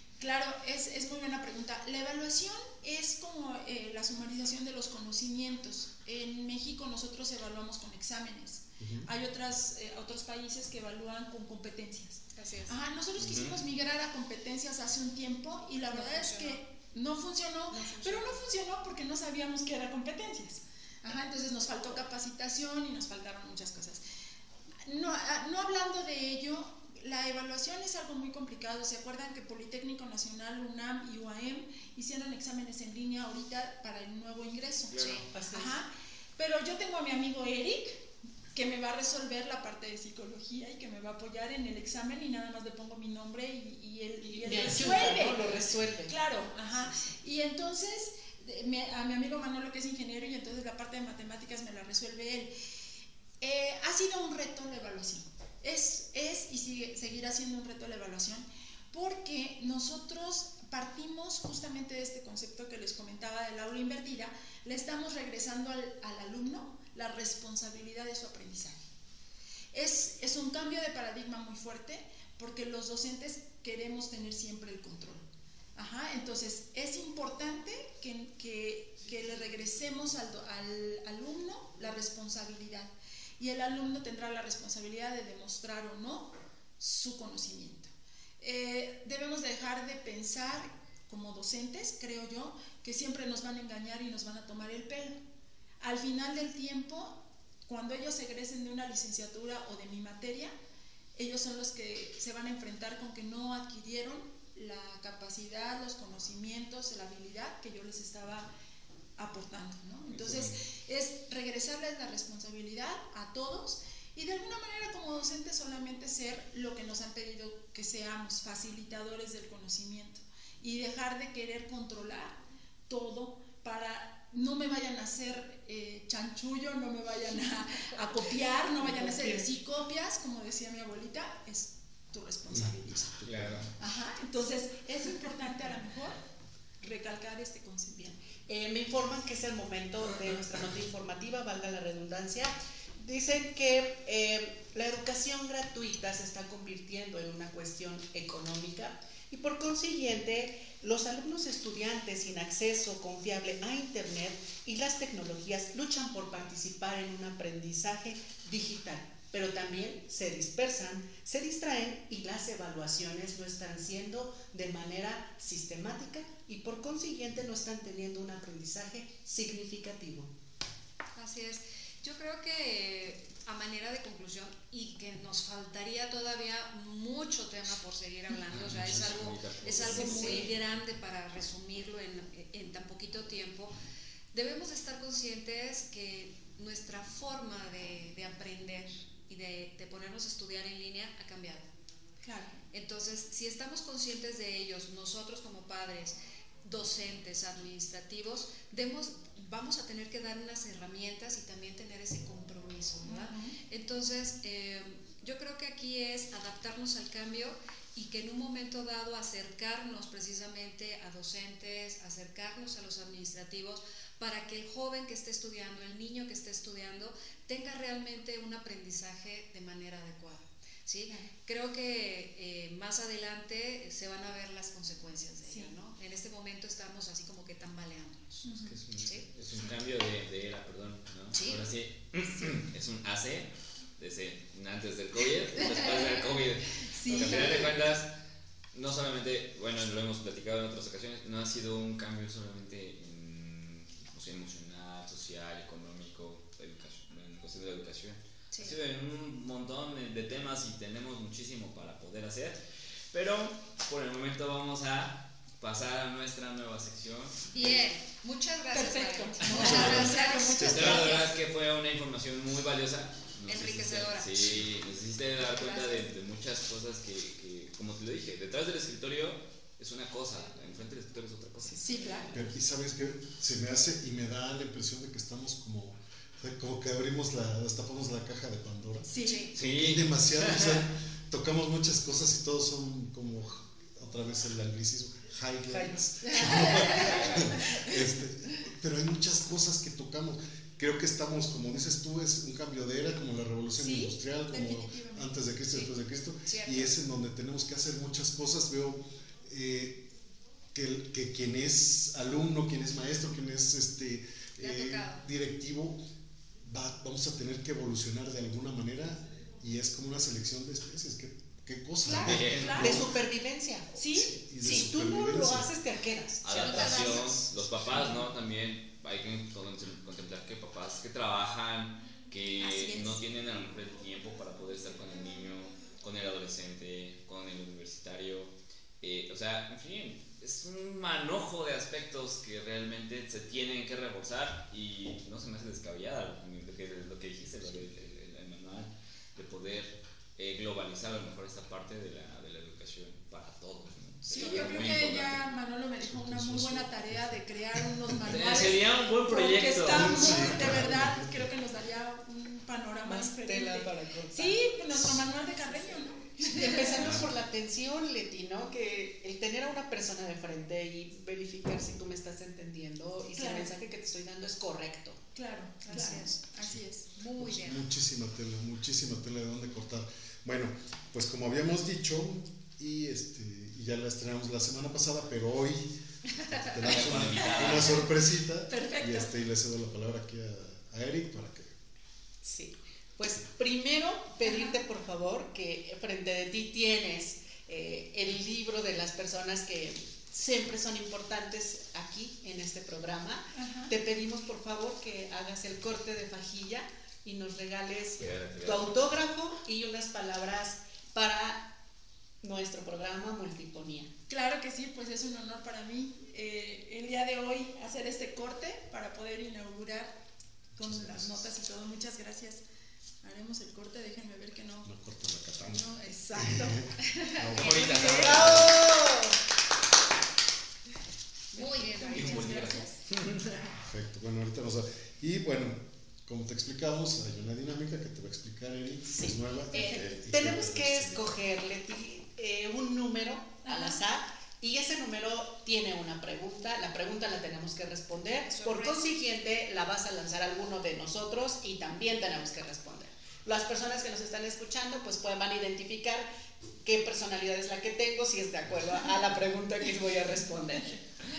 Claro, es, es muy buena pregunta. La evaluación es como eh, la sumarización de los conocimientos. En México nosotros evaluamos con exámenes. Hay otras, eh, otros países que evalúan con competencias. Así es. nosotros quisimos migrar a competencias hace un tiempo y la verdad es que no funcionó, pero no funcionó porque no sabíamos que era competencias. Ajá, entonces nos faltó capacitación y nos faltaron muchas cosas. No, no hablando de ello, la evaluación es algo muy complicado. ¿Se acuerdan que Politécnico Nacional, UNAM y UAM hicieron exámenes en línea ahorita para el nuevo ingreso? Sí, Ajá. Pero yo tengo a mi amigo Eric, que me va a resolver la parte de psicología y que me va a apoyar en el examen y nada más le pongo mi nombre y, él, y él resuelve. lo resuelve. Claro, ajá. Y entonces a mi amigo Manolo que es ingeniero y entonces la parte de matemáticas me la resuelve él. Eh, ha sido un reto la evaluación. Es, es y sigue, seguirá siendo un reto la evaluación porque nosotros partimos justamente de este concepto que les comentaba del aula invertida, le estamos regresando al, al alumno la responsabilidad de su aprendizaje. Es, es, un cambio de paradigma muy fuerte porque los docentes queremos tener siempre el control. Ajá, entonces es importante que, que, que le regresemos al, al, alumno la responsabilidad y el alumno tendrá la responsabilidad de demostrar o no su conocimiento. Eh, debemos dejar de pensar como docentes, creo yo, que siempre nos van a engañar y nos van a tomar el pelo. Al final del tiempo, cuando ellos egresen de una licenciatura o de mi materia, ellos son los que se van a enfrentar con que no adquirieron la capacidad, los conocimientos, la habilidad que yo les estaba aportando. ¿no? Entonces, es regresarles la responsabilidad a todos y de alguna manera como docentes solamente ser lo que nos han pedido que seamos, facilitadores del conocimiento y dejar de querer controlar todo para no me vayan a hacer eh, chanchullo, no me vayan a, a, copiar, no vayan a hacer si copias, como decía mi abuelita, es tu responsabilidad. Claro. Ajá, entonces es importante a lo mejor recalcar este concepto. Bien. Eh, me informan que es el momento de nuestra nota informativa, valga la redundancia. Dicen que eh, la educación gratuita se está convirtiendo en una cuestión económica y por consiguiente los alumnos estudiantes sin acceso confiable a Internet y las tecnologías luchan por participar en un aprendizaje digital, pero también se dispersan, se distraen y las evaluaciones no están siendo de manera sistemática y por consiguiente no están teniendo un aprendizaje significativo. Así es. Yo creo que a manera de conclusión y que nos faltaría todavía mucho tema por seguir hablando, o sea, es algo, es algo muy grande para resumirlo en, en tan poquito tiempo, debemos estar conscientes que nuestra forma de, de aprender y de, de, ponernos a estudiar en línea ha cambiado. Claro. Entonces, si estamos conscientes de ellos, nosotros como padres, docentes, administrativos, demos, vamos a tener que dar unas herramientas y también tener ese compromiso, ¿verdad? Uh -huh. Entonces, eh, yo creo que aquí es adaptarnos al cambio y que en un momento dado acercarnos precisamente a docentes, acercarnos a los administrativos, para que el joven que esté estudiando, el niño que esté estudiando, tenga realmente un aprendizaje de manera adecuada. ¿sí? Creo que eh, más adelante se van a ver las consecuencias de sí. ello, ¿no? En este momento estamos así como que tambaleándonos. -huh. es, un, ¿sí? es, un, cambio de, de era, perdón, ¿no? ¿Sí? Ahora sí, es un AC, desde antes del COVID, después del COVID. Sí. Porque al final de cuentas, no solamente, bueno, lo hemos platicado en otras ocasiones, no ha sido un cambio solamente en, o sea, emocional, social, económico, en cuestión de educación. Sí. Ha sido en un montón de temas y tenemos muchísimo para poder hacer, pero por el momento vamos a pasar a nuestra nueva sección. Bien, muchas gracias. Perfecto. Muchas gracias. Muchas gracias. La verdad es que fue una información muy valiosa. No Enriquecedora. Si sí, nos hiciste dar cuenta de, de, muchas cosas que, que, como te lo dije, detrás del escritorio es una cosa, enfrente del escritorio es otra cosa. Sí, claro. Pero aquí sabes que se me hace y me da la impresión de que estamos como como que abrimos la, destapamos la caja de Pandora. Sí, sí. Hay demasiado, o sea, tocamos muchas cosas y todos son como, otra vez el anglicismo, highlights. este, pero hay muchas cosas que tocamos. Creo que estamos, como dices tú, es un cambio de era, como la revolución sí, industrial, como antes de Cristo, Sí. después de Cristo, Cierto. y es en donde tenemos que hacer muchas cosas. Veo eh, que, que quien es alumno, quien es maestro, quien es este eh, directivo, va- vamos a tener que evolucionar de alguna manera y es como una selección de especies. ¿Qué, qué cosa? Claro, Bien. claro. De supervivencia. Sí, de Si tú no lo haces, te arqueras. Adaptación, los papás, ¿no? También hay que contemplar que papás que trabajan, que no tienen a lo mejor el tiempo para poder estar con el niño, con el adolescente, con el universitario. Eh, o sea, en fin, es un manojo de aspectos que realmente se tienen que reforzar y no se me hace descabellada lo que, lo que dijiste, lo del el, el manual, de poder eh, globalizar a lo mejor esta parte de la, de la educación para todos. ¿no? Sí, yo creo muy que ya Manolo me dijo una muy buena tarea de crear unos manuales. Sería un buen proyecto. está muy, Sí, de verdad, creo que nos daría un panorama Más diferente. Tela para cortar. Sí, pues nuestro manual de Carreño, ¿no? Empezando por la atención, Leti, ¿no? Que el tener a una persona de frente y verificar si tú me estás entendiendo y si el mensaje que te estoy dando es correcto. Claro, Así claro. es. Así es. Muy Pues bien. Muchísima tela, muchísima tela de dónde cortar. Bueno, pues como habíamos dicho, y, este, y ya la estrenamos la semana pasada, pero hoy tenemos una, una sorpresita. Perfecto. Y, este, y le cedo la palabra aquí a, a Eric para que. Sí. Pues primero pedirte por favor que frente de ti tienes eh, el libro de las personas que siempre son importantes aquí en este programa. Ajá. Te pedimos por favor que hagas el corte de fajilla y nos regales Fíjate, tu autógrafo y unas palabras para nuestro programa Multiponía. Claro que sí, pues es un honor para mí eh, el día de hoy hacer este corte para poder inaugurar con las notas y todo. Muchas gracias. Haremos el corte, déjenme ver que no. No corta la katana. No, exacto. No, Ahorita, Muy bien, Muchas bien. gracias. Perfecto. Bueno, ahorita nos. Y bueno, como te explicamos, hay una dinámica que te va a explicar Eric, Sí. es nueva. Eh, eh, tenemos que- que escoger, Leti, eh, un número al Ajá. azar y ese número tiene una pregunta. La pregunta la tenemos que responder. Por consiguiente, la vas a lanzar a alguno de nosotros y también tenemos que responder. Las personas que nos están escuchando pues a identificar qué personalidad es la que tengo si es de acuerdo a la pregunta que voy a responder.